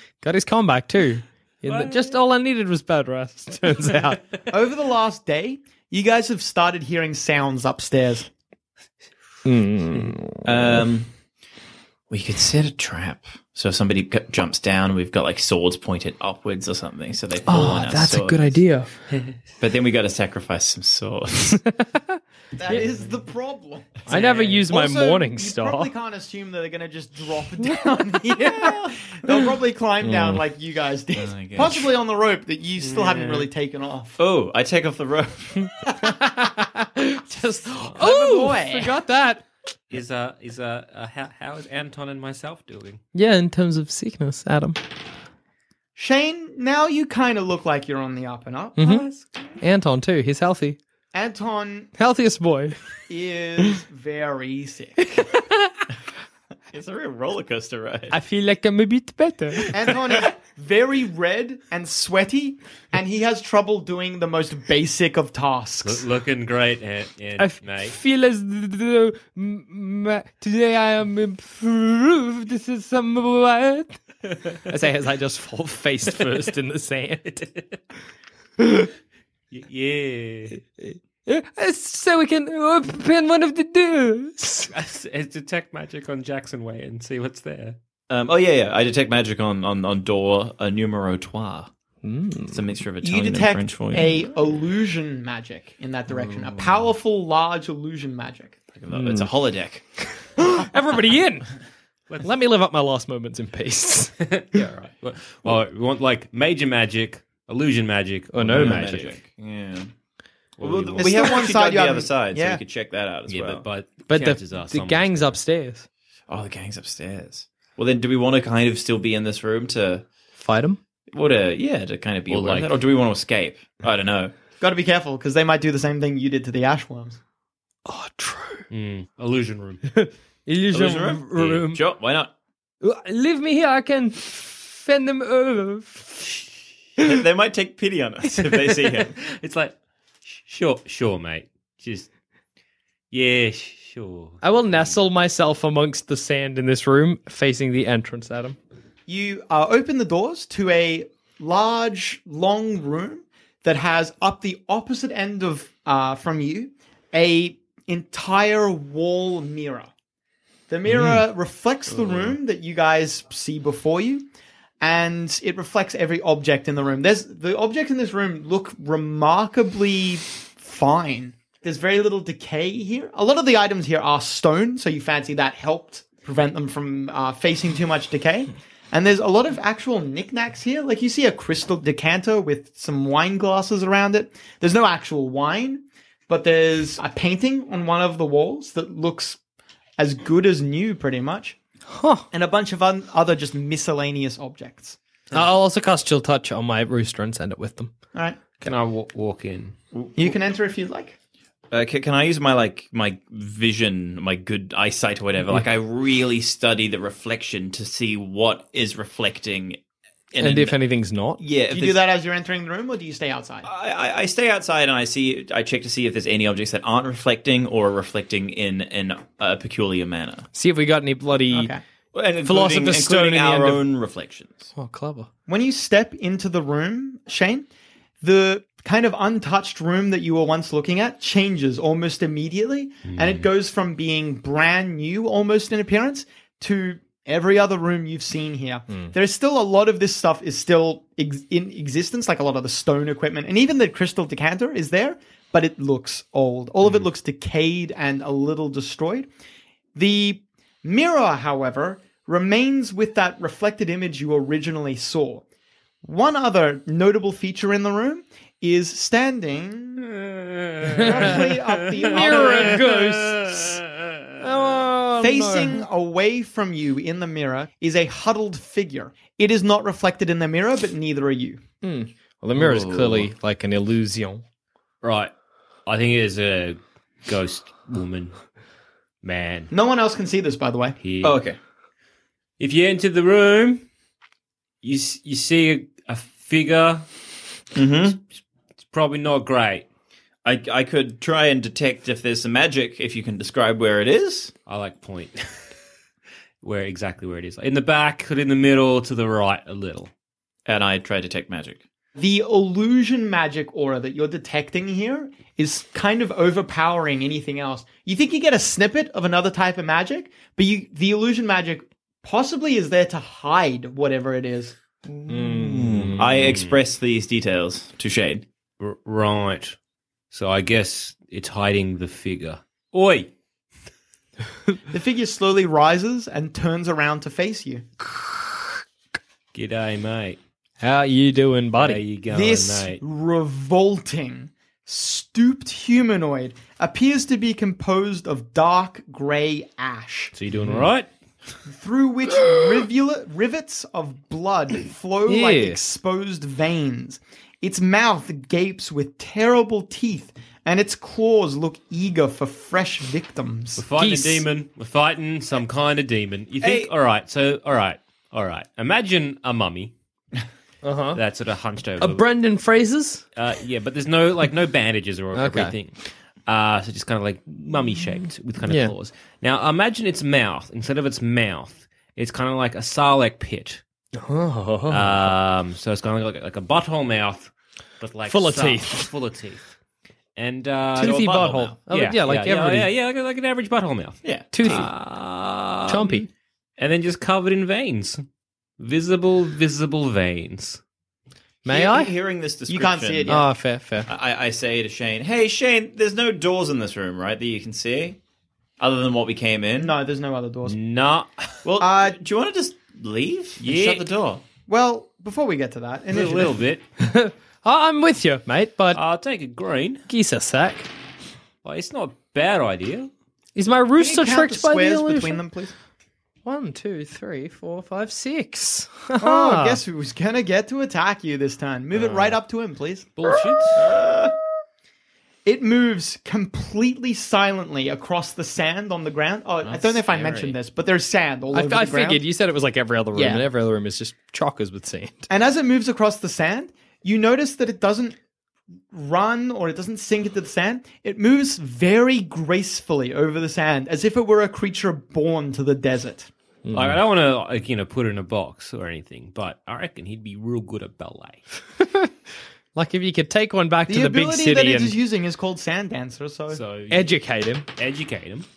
Got his comeback too. In the, just all I needed was bed rest. Turns out. Over the last day, you guys have started hearing sounds upstairs. Um, We could set a trap. So if somebody g- jumps down, we've got like swords pointed upwards or something. So they pull Oh, on our swords. idea. But then we got to sacrifice some swords. That is the problem. I never use my Also, morning You star. probably can't assume that they're going to just drop down here. They'll probably climb down Oh. like you guys did. gosh. Possibly on the rope that you still haven't really taken off. oh, I take off the rope. Just oh, boy. forgot that. is uh is uh, uh how, how is Anton and myself doing? Yeah, in terms of sickness, Adam. Shane, now you kind of look like you're on the up and up. Mm-hmm. Anton too. He's healthy, Anton healthiest boy. is very sick. It's a real roller coaster ride. I feel like I'm a bit better. Anton is very red and sweaty, and he has trouble doing the most basic of tasks. looking great, Ant, I f- feel as though m- m- today I am improved. This is somewhat. I say as I just fall face first in the sand. yeah. Uh, so we can open one of the doors. detect magic on Jackson Way and see what's there. Um, oh yeah, yeah. I detect magic on on, on door a numero trois. It's a mixture of You Italian and French detect for you. Mm. a illusion magic in that direction, a powerful, large illusion magic. It's a holodeck. Everybody in. Let me live up my last moments in peace. yeah, right. Well, well, we want like major magic, illusion magic, or no Yeah. Well, the- There's we have still one side, you the other haven't- side, so yeah. you could check that out as Yeah, well. but, but But chances the, are the someone's- gang's upstairs. oh, the gang's upstairs. Well, then, do we want to kind of still be in this room to Fight him. what a yeah to kind of be Or aware of like- that? or do we want to escape? I don't know. Got to be careful because they might do the same thing you did to the ashworms. Oh, Mm, illusion room. Illusion, room? r- room. Sure, why not? Uh, Leave me here. I can fend them over. they might take pity on us if they see him. it's like, sh- sure, sure, mate. Just yeah, sure. I will nestle myself amongst the sand in this room, facing the entrance, Adam. You uh, open the doors to a large, long room that has up the opposite end of uh, from you a entire wall mirror. The mirror reflects the room that you guys see before you, and it reflects every object in the room. There's the objects in this room look remarkably fine. There's very little decay here. A lot of the items here are stone, so you fancy that helped prevent them from uh, facing too much decay. And there's a lot of actual knickknacks here. Like you see a crystal decanter with some wine glasses around it. There's no actual wine, but there's a painting on one of the walls that looks as good as new, pretty much. Huh. And a bunch of un- other just miscellaneous objects. I'll also cast Chill Touch on my rooster and send it with them. All right. Can I w- walk in? You can enter if you'd like. Uh, can, can I use my like my vision, my good eyesight or whatever? Like I really study the reflection to see what is reflecting. In And an- if anything's not, yeah, if Do you there's- do that as you're entering the room, or do you stay outside? I, I- I stay outside and I see I check to see if there's any objects that aren't reflecting or are reflecting in in a peculiar manner. see if we got any bloody. Okay. And including- Philosopher's Stone including in the our end of- own reflections. Oh, clever. When you step into the room, Shane, the kind of untouched room that you were once looking at changes almost immediately, and it goes from being brand new almost in appearance to every other room you've seen here. There is still a lot of this stuff is still ex- in existence, like a lot of the stone equipment, and even the crystal decanter is there, but it looks old. All of it looks decayed and a little destroyed. The mirror, however, remains with that reflected image you originally saw. One other notable feature in the room is standing roughly up the mirror Mirror ghosts. Facing away from you in the mirror is a huddled figure. It is not reflected in the mirror, but neither are you. Well, the mirror is clearly like an illusion. Right. I think it's a ghost woman. Man. No one else can see this, by the way. Here. Oh, okay. If you enter the room, you s- you see a, a figure. Mhm. It's, it's probably not great. I I could try and detect if there's some magic if you can describe where it is. I like point where exactly where it is in the back, in the middle, to the right a little. And I try to detect magic. The illusion magic aura that you're detecting here is kind of overpowering anything else. You think you get a snippet of another type of magic, but you the illusion magic possibly is there to hide whatever it is. I express these details to Shade. R- right. So I guess it's hiding the figure. Oi. The figure slowly rises and turns around to face you. G'day, mate. How you doing, buddy? How you going, this mate? revolting, stooped humanoid appears to be composed of dark grey ash, So you doing all right? through which rivulet, rivets of blood flow like Yeah. exposed veins. Its mouth gapes with terrible teeth, and its claws look eager for fresh victims. We're fighting Geese. a demon. We're fighting some kind of demon. You think, all right, so, all right, all right. Imagine a mummy. Uh-huh. That sort of hunched over. Uh, Brendan Fraser's? uh, yeah, but there's no, like, no bandages or Okay. everything. Uh, so just kind of like mummy shaped with kind of Yeah. claws. Now, imagine its mouth. Instead of its mouth, it's kind of like a sarlacc pit. Oh. Um, so it's kind of like, like a butthole mouth, but like Full of suck- teeth. Full of teeth. And uh, Toothy a butthole butthole. now. Oh, yeah, like yeah, every yeah, yeah, like, like an average butthole mouth. Yeah. toothy, Um, chompy. and then just covered in veins, visible, visible veins. May Hear- I? Hearing this You description, can't see it yet. Ah, fair, fair. I, I say to Shane, "Hey, Shane, there's no doors in this room, right? That you can see, other than what we came in. no, there's no other doors. Nah, Well, Uh, do you want to just leave? and Yeah. Shut the door. Well, before we get to that, a little initiative. bit. I- Ah, I'm with you, mate, but I'll take a green. geese a sack. Like, it's not a bad idea. Is my Can rooster you count the tricked by the squares illusion? between them, please? One, two, three, four, five, six. Oh, Ah. guess who's gonna get to attack you this time? Move it right up to him, please. Bullshit. It moves completely silently across the sand on the ground. Oh, I don't know if I mentioned this, but there's sand all I, over I the ground. figured you said it was like every other room, Yeah. and every other room is just chockers with sand. And as it moves across the sand, you notice that it doesn't run or it doesn't sink into the sand. It moves very gracefully over the sand, as if it were a creature born to the desert. Like, I don't want to, like, you know, put it in a box or anything, but I reckon he'd be real good at ballet. Like if you could take one back The to the big ability that city it and is using is called Sand Dancer. So, So educate him. educate him.